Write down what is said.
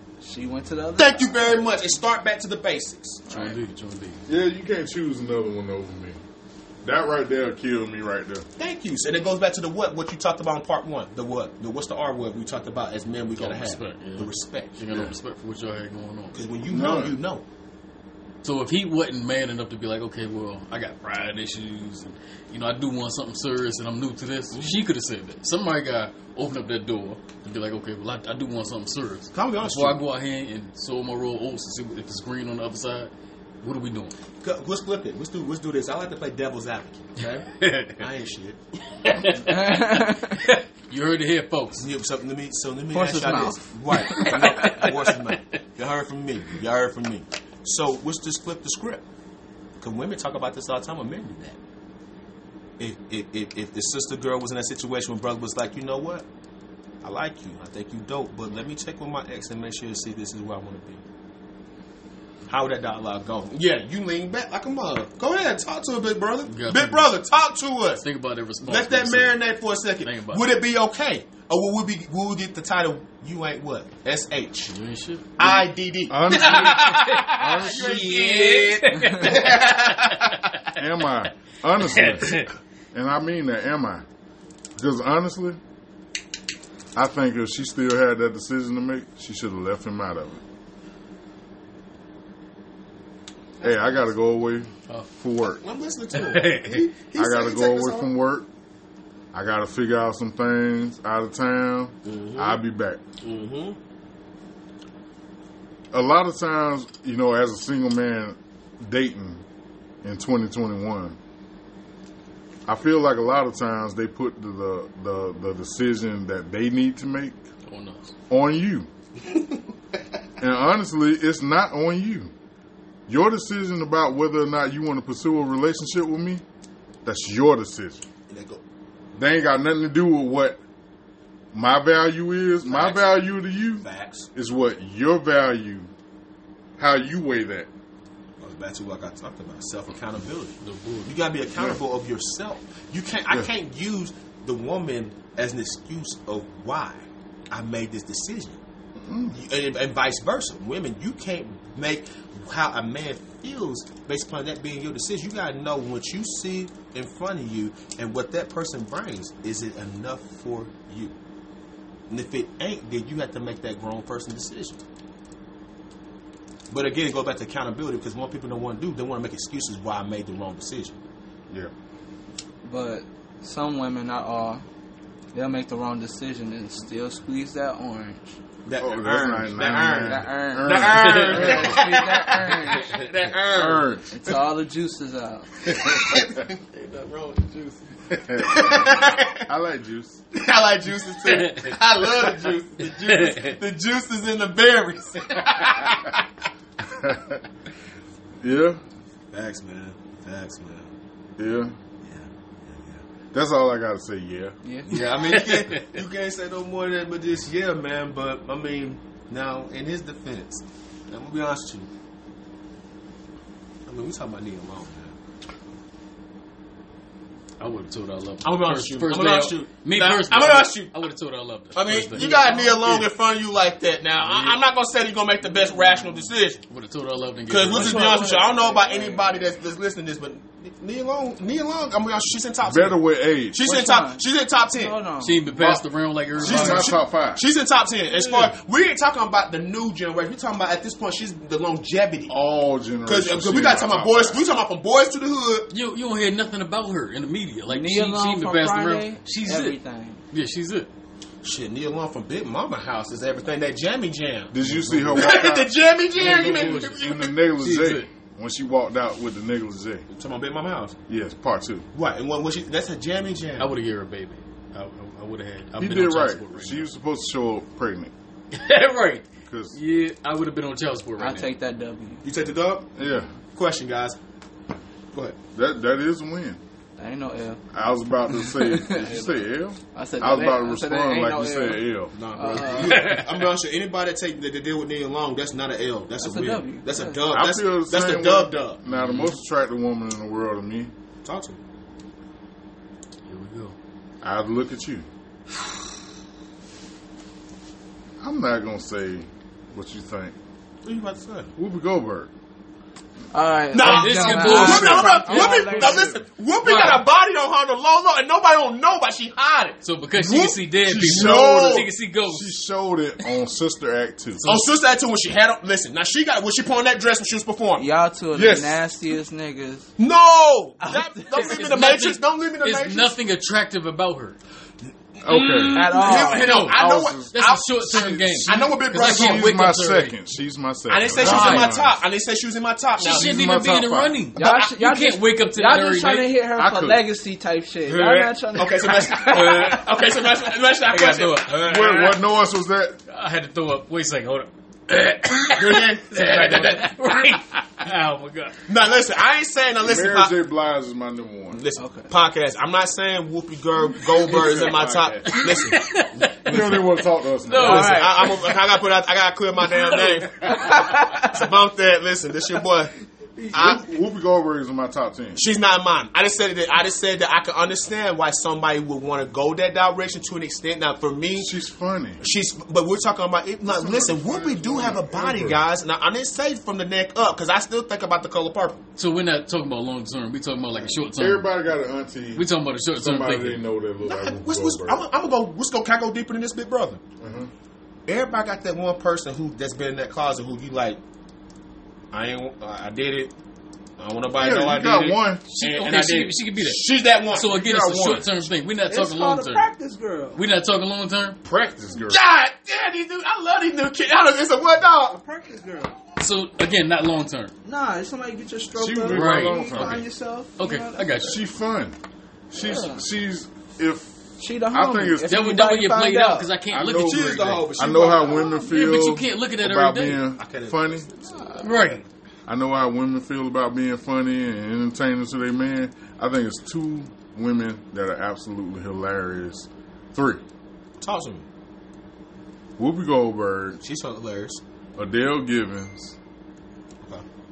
she went to the other. Thank you very much, and start back to the basics. True indeed. True indeed. Yeah, you can't choose another one over me. That right there killed me right there. Thank you. And it goes back to the what what you talked about in part one. The what? The what's the R word we talked about as men? We gotta Oh, have respect, yeah. the respect. You got no respect for what y'all had going on. Because when you know, None. you know. So if he wasn't man enough to be like, okay, well, I got pride issues, and you know, I do want something serious, and I'm new to this, she could have said that. Somebody got open up that door and be like, okay, well, I, I do want something serious. Can I be honest Before I with go out here and sow my roll oats and see what- if it's green on the other side, what are we doing? Go- Let's flip it. Let's do let's do this. I like to play devil's advocate. Okay. I ain't shit. you heard it here, folks. Yeah, so let me so let me Horse's ask y'all mouth. this. Right. No, horse's mouth. You heard from me. You heard from me. So let's just flip the script. Cause women talk about this all the time, but men do that. If if, if if the sister girl was in that situation where brother was like, you know what? I like you. I think you dope, but let me check with my ex and make sure to see this is where I want to be. How would that dialogue go? Yeah, you lean back like a mother. Go ahead, talk to her, big brother. Yeah. Big brother, talk to us. Think about that response. Let that marinate for a Think second. about Would it be okay? Or would we be would we get the title You Ain't What? S H You ain't shit. I D D. Honestly, Shit. am I? Honestly, and I mean that, am I? Because honestly, I think if she still had that decision to make, she should have left him out of it. Hey, I gotta go away for work. I'm listening to him. He- he said I gotta he go take us away home. from work. I gotta figure out some things out of town. I'll be back. A lot of times, you know, as a single man dating in 2021, I feel like a lot of times they put the the, the, the decision that they need to make Oh no. on you. And honestly, it's not on you. Your decision about whether or not you want to pursue a relationship with me, that's your decision. And they go, They ain't got nothing to do with what my value is. My Facts. value to you facts. is what your value, how you weigh that. Goes back to what I talked about self accountability. The wood. You gotta be accountable of yourself. You can't. I Yeah. can't use the woman as an excuse of why I made this decision, You- and, and vice versa. Women, you can't make how a man feels based upon that being your decision. You gotta know what you see in front of you and what that person brings. Is it enough for you? And if it ain't, then you have to make that grown person decision. But again, go back to accountability because what people don't want to do, they want to make excuses why I made the wrong decision. Yeah. But some women, not all, they'll make the wrong decision and still squeeze that orange. That Oh, earned, that's not- not- that That earned, that orange. Squeeze Earn. that earned, orange. that earned. Until all the juices out. Ain't nothing wrong with the juice. I like juice. I like juices too. I love the juices. The juices, the juices and the berries. Yeah. Facts, man. Facts, man. Yeah. Yeah, yeah, That's all I got to say. Yeah. Yeah. yeah. Yeah, I mean, you can't, you can't say no more than that, but just yeah, man. But I mean, now in his defense, I'm gonna be honest with you. I mean, we talking about Nia Long, man. I would have told her I loved her. I'm gonna shoot. I'm gonna day- shoot. Me Nah, I'm personally. gonna shoot. I would have told her I loved her. I mean, you got Nia Long in front of you like that. Now, I, I'm not gonna say he's gonna make the best rational decision Would have told her I loved her. and gave because her let's a just be honest with you. I don't know about anybody that's, that's listening to this, but Nia Long, Nia Long, I mean, she's in top. Better 10. with age. She's in Which top. one? She's in top ten. Hold on. She ain't been passed around like everybody. She's in my she- top five. She's in top ten. As far we ain't talking about the new generation. We're talking about at this point, she's the longevity. all generations. Because we got to talk about boys. We talking about from boys to the hood. you, you don't hear nothing about her in the media. Like she, she Nia Long ain't been from passed Friday, around. She's it. everything. Yeah, she's it. Shit, Nia Long from Big Mama House is everything. That jammy jam. Did you see her walk out the jammy jam. You mean? in the Talking negligee when she walked out with the negligee? about Big Mama House. Yes, part two. Right, and what, what she, that's a jammy jam. I would have given her a baby. I, I, I would have had. I've He been did on child right. support right she now. was supposed to show up pregnant. right. 'Cause- yeah, I would have been on child support right I now. take that W. You take the dub? Yeah, Question, guys. Go ahead. that that is a win. There ain't no L. I was about to say, did you say L? I said, I was that about to ain't- I said, that respond ain't like no you said L. L. Nah, bro. Uh, You- I'm not sure anybody that take that, that deal with Nia Long. That's not an L. That's, That's a a win. W. That's a Yeah. dub. I That's, feel the that's same a dub way. dub. Now, Mm-hmm. the most attractive woman in the world to me, Talk to me. Here we go. I'd look at you. I'm not gonna say what you think. What are you about to say? Whoopi Goldberg. All right. Nah, this Nah, is nah, bullshit. nah, Whoopi, nah, hold nah, up. nah, Whoopi, now nah. listen, Whoopi got a body on her on the low low, and nobody don't know, but she hide it. So because she can see dead She people, showed- she can see ghosts. She showed it on Sister Act 2. Mm. On Sister Act 2, when she had on, listen, now she got, when she put on that dress when she was performing. Y'all two are Yes. the nastiest niggas. No! That, don't leave me It's the Matrix. nothing- Don't leave me the There's Matrix. nothing attractive about her. mm. Okay. At all. Hell, hell, I know what, That's That's I- a short-term game. I know what Big Brother Because I said. can't She's wake my up to her. second. She's my second. I didn't say she was in my Why? top. I didn't say she was in my top. She Now, shouldn't she's my even be in top the five. running. Y'all, I- sh- y'all you can't just, wake up to y'all that every just trying to day. hit her I for could. legacy type shit. Y'all not trying to. Okay, so that's okay. So that's that's that I gotta question. throw up. What, what noise was that? I had to throw up. Wait a second. Hold up. Right. right. Oh my god. Now listen, I ain't saying now listen. Mary Pop, J. Blige is my number one. listen, Okay. podcast. I'm not saying Whoopi Ger- Goldberg is in my top. Podcast. Listen, listen. You don't even want to talk to us now. No. All right. I, I'm a, I gotta put out. I gotta clear my damn name. it's about that. Listen, this your boy. I, Whoopi Goldberg is in my top ten. she's not mine. I just said that. I just said that I can understand why somebody would want to go that direction to an extent. Now for me, She's funny. She's, but we're talking about it. Like, listen, Whoopi do have a body, guys. Now I didn't say from the neck up because I still think about the color purple. So we're not talking about long term. We're talking about like a short term. Everybody got an auntie. We're talking about a short term Somebody they thing. know that look like Whoopi What's, what's, Goldberg. Mm-hmm. I'm, I'm gonna go. Let's go. Can I go deeper than this, big brother? Everybody got that one person who that's been in that closet who you like. I ain't. I did it. I don't want nobody Yeah, to know I you got did it. one. She, And, okay, and I she, did. it. she could be that. She's that one. So You again, it's got a one. short term thing. We're not It's talking called long a term. practice girl. We're not talking long term. Practice girl. God damn, these dudes, I love these new kids. I don't, it's a what A dog. practice girl. So again, not long term. Nah, it's somebody get your stroke She up. was Right. You Okay. find yourself. you Okay, know, I got you. She fun. She's Yeah. she's if She the I homie. think it's- If That would that anybody would get find played out- out because I can't I look know at you. she is the every hoe, day. but she I know not how the hoe. women Yeah, feel but you can't look at that about every day. being I can't funny. Right. I know how women feel about being funny and entertaining to their man. I think it's two women that are absolutely hilarious. Three. Talk to me. Whoopi Goldberg, She's hilarious. Adele Givens, Okay.